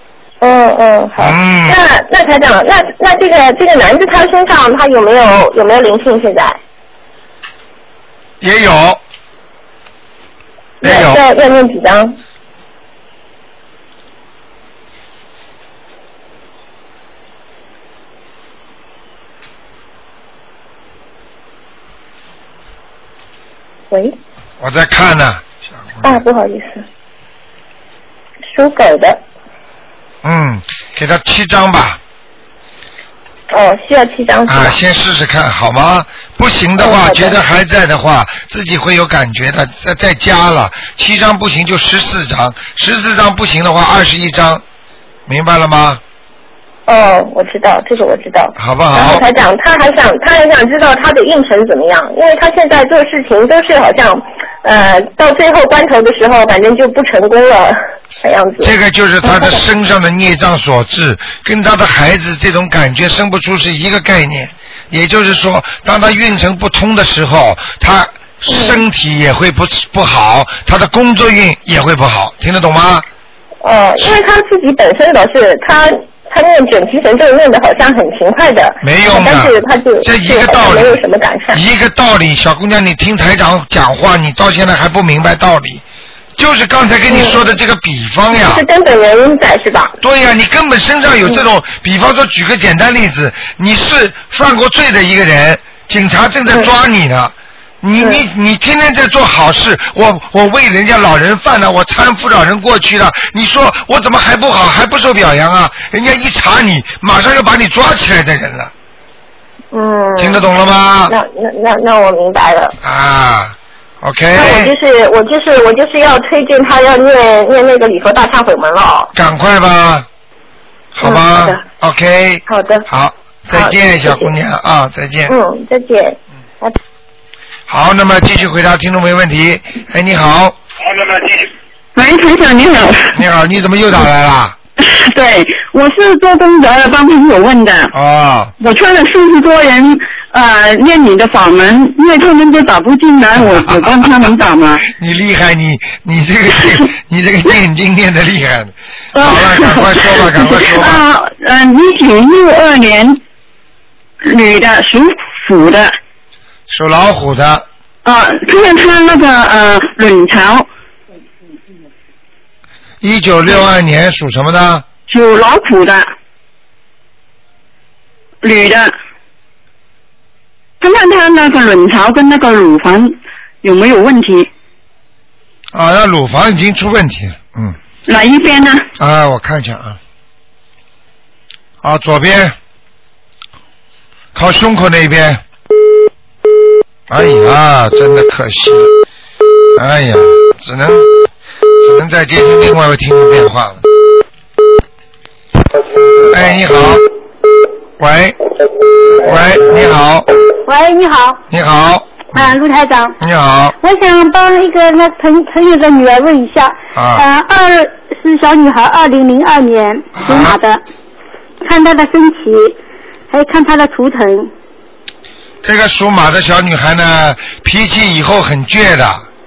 嗯嗯，好。嗯那那台长，那那这个这个男的他身上他有没有有没有灵性现在？也有，也有，要要念几张？喂，我在看呢、啊，不好意思，属狗的，嗯，给他七张吧。哦，需要七张是吧？啊，先试试看好吗？不行的嗯话，好的觉得还在的话，自己会有感觉的，再再加了七张不行就十四张，十四张不行的话二十一张，明白了吗？哦，我知道，这个我知道。好不然后好？台长，他还想，他还想知道他的运程怎么样，因为他现在做事情都是好像，呃，到最后关头的时候，反正就不成功了的样子。这个就是他的身上的孽障所致，跟他的孩子这种感觉生不出是一个概念。也就是说，当他运程不通的时候，他嗯身体也会不不好，他的工作运也会不好，听得懂吗？哦，因为他自己本身倒是他。他念准提神咒念的好像很勤快的，没用的但是他就这一个就好道像理，没有什么改 善。一个道理，小姑娘，你听台长讲话，你到现在还不明白道理，就是刚才跟你说的这个比方 呀。是根本原因在是吧？对呀、你根本身上有这种，比方说举个简单例子，你是犯过罪的一个人，警察正在抓你呢。你你你天天在做好事，我我为人家老人犯了，我搀扶老人过去了，你说我怎么还不好，还不受表扬啊？人家一查你，马上要把你抓起来的人了，嗯，听得懂了吗？那那那那我明白了。啊那我，OK，就是我就是我就是要推荐他要念念那个礼佛大忏悔文了哦。赶快吧，好嗯吧好的 o k 好的，好，再好谢见，谢小姑娘啊，再见。嗯，再见。好，那么继续回答听众没问题。哎，你好，喂，台长你好， 你好，你怎么又打来了？对我是做功德的帮朋友问的，哦，我劝了四十多人呃念你的法门，因为他们都打不进来， 我我帮他们打嘛。你厉害，你你这个 你这个念经念的厉害。好了，赶快说吧，赶快说吧。 啊，嗯，一九六二年，女的属虎的，属老虎的，啊，看她那个呃卵巢一九六二年属什么的？啊属老虎的，女的，看看她那个卵巢跟那个乳房有没有问题，啊，那乳房已经出问题了，嗯，哪一边呢？啊，我看一下啊，啊，左边，靠胸口那边。哎呀，真的可惜了，哎呀，只能只能再接听另外一位听众电话了。哎，你好，喂，喂，你好，喂，你好，你好，啊，卢台长，你好，我想帮一个那朋朋友的女儿问一下，啊呃，二是小女孩，二零零二年属马的，看她的身体，还看她的图腾，这个属马的小女孩呢，脾气以后很倔的，